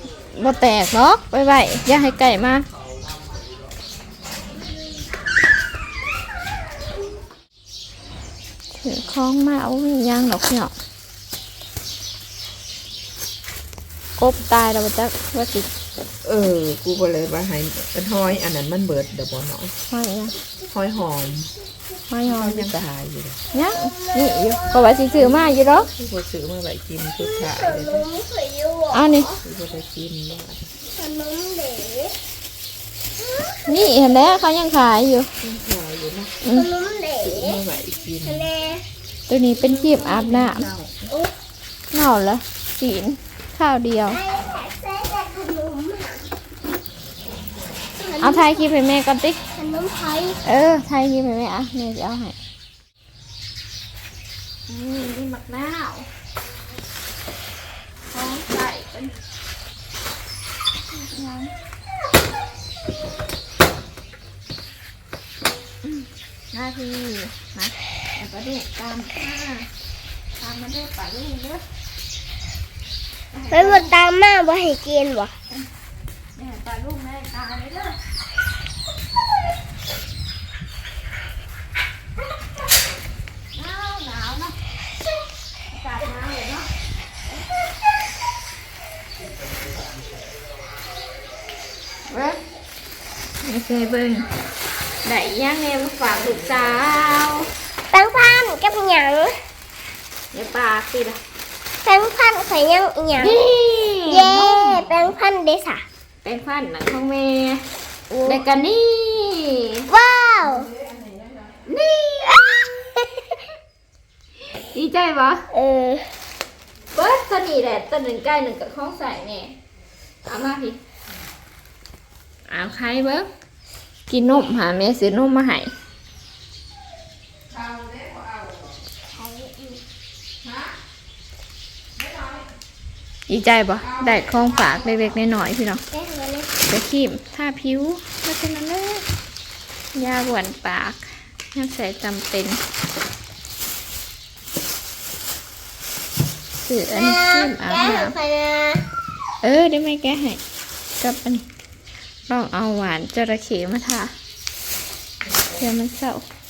บ่แตกหรอกไปไว้อย่าให้ไก่มา ถือคล้องมาเอายางดอกเนาะกบตายแล้วบ่จักว่าสิ เออ กูก็เลยว่าให้เป็นห้อย อันนั้นมันเบิดเดี๋ยวบ่น้อยห้อยยังห้อยหอมห้อยหอห้มอยยังตายอยู่เลยยังนี่อยู่ก็ว่าสิซื้อมาอยู่ดอกกูซื้อมาไว้กินชุดขายเลยขนมไข่ยูอะเอานี่กูก็ไปกินเนี่ยขนมเด๋นี่เห็นแล้วเขายังขายอยู่ขายอยู่นะขนมเด๋ซื้อมาไว้กินทะเลตัวนี้เป็นครีมอาบน้ำเหงาละกินข้าวเดียว ไอ้แขกเส้นแต่ขนม เอาถ่ายคลิปให้แม่ก่อนติขนมไทยเออถ่ายคลิปให้แม่อะแม่จะเอาให้นี่นี่มักนาวท้องใส่เป็นยังอืมหน้าที่นะแล้วก็ดูตามอ่าตามมาด้วยป่าลูกเด้อไปหมดตามมาบ่ให้กินบ่ แม่ป่าลูกแม่ตาเลยเด้อหนาวหนาวเนาะอากาศหนาวเลยเนาะ เว้ยไม่เคยเบิ่งได้ย่างแม่มาฝากลูกสาวแป้งพันกับหยังอย่าปากสิล่ะแป้งพันไข่ยังอีหยังนี่เย้แป้งพันเดสะแป้งฟันหนังของแม่แล้วก็นี่ว้าวนี่ดีใจปะเออเบิร์ดตัวนี้แหละตัวหนึ่งใกล้หนึ่งกับข้องใส่เนี่ยเอามาพี่ เอาใครเบิ้งกินนมหาแม่ซื้อนมมาให้อดีใจบ่ได้ของฝากเล็กๆน้อยๆพี่น้องแม่ทำอะไรจะขีมทาผิวแล้วเป็นนั้นเลยยาหวนปากยาใส่จำเป็นสื่ออันนี้ขีมอาบน้ำไปนะเออได้ไหมแกให้กับอันนี้ ลองเอาหวานจระเข้มาทาเดี๋ยวมันเศร้า